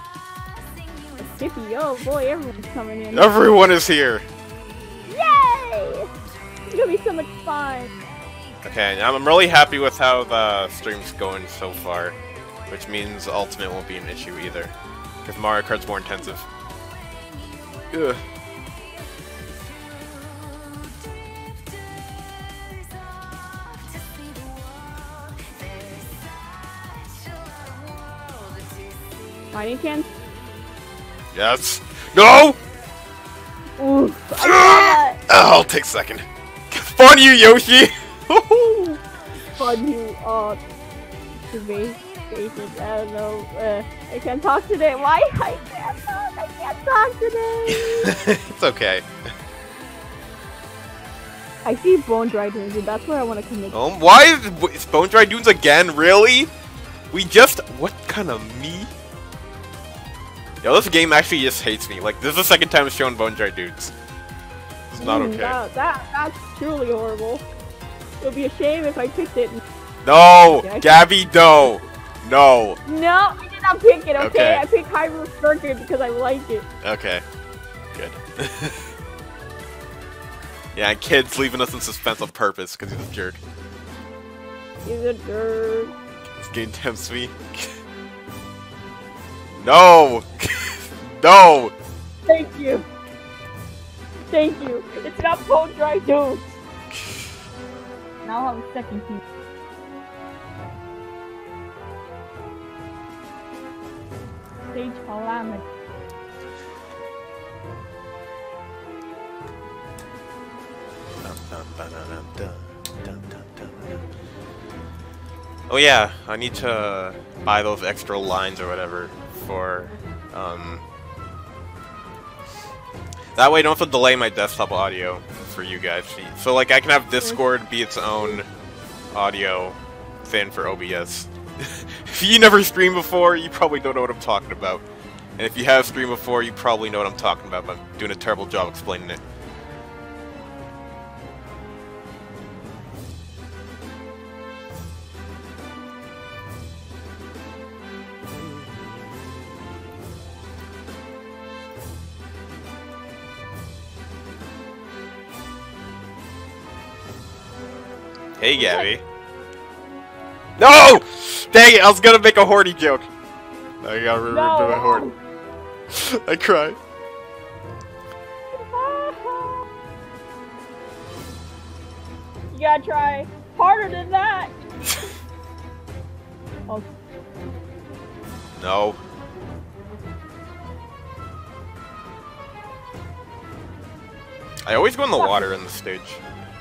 Tippy, oh boy, everyone's coming in. Everyone is here. Yay! It's gonna be so much fun. Okay, I'm I'm really happy with how the stream's going so far, which means Ultimate won't be an issue either, because Mario Kart's more intensive. Ugh. Mighty chance? Yes. No! Oof. Oh, I'll take second. Fun you, Yoshi! fun you uh to faces. I don't know. Uh, I can't talk today. Why? I can't talk. I can't talk today. it's okay. I see Bone Dry Dunes, and that's where I want to commit. Um, why is, is Bone Dry Dunes again? Really? We just what kind of me? Yo, this game actually just hates me. Like this is the second time it's shown Bone Dry Dunes. It's not Mm, okay. That, that that's truly horrible. It would be a shame if I picked it. No, Okay. Gabby, no, no. No, I did not pick it. Okay, Okay. I picked Hyrule Circuit because I like it. Okay, good. yeah, and kid's leaving us in suspense on purpose because he's a jerk. He's a jerk. This game tempts me. no, no. Thank you. Thank you. It's not Bone Dry Dunes. Now I'll have a second team. Stage Calamity. Oh yeah, I need to buy those extra lines or whatever for, um... That way I don't have to delay my desktop audio for you guys. So like I can have Discord be its own audio thing for OBS. if you never streamed before, you probably don't know what I'm talking about. And if you have streamed before, you probably know what I'm talking about, but I'm doing a terrible job explaining it. Hey, Gabby. No! Dang it, I was gonna make a horny joke. I gotta remember No. my horn. I cry. You gotta try harder than that. oh, No. I always go in the water in the stage.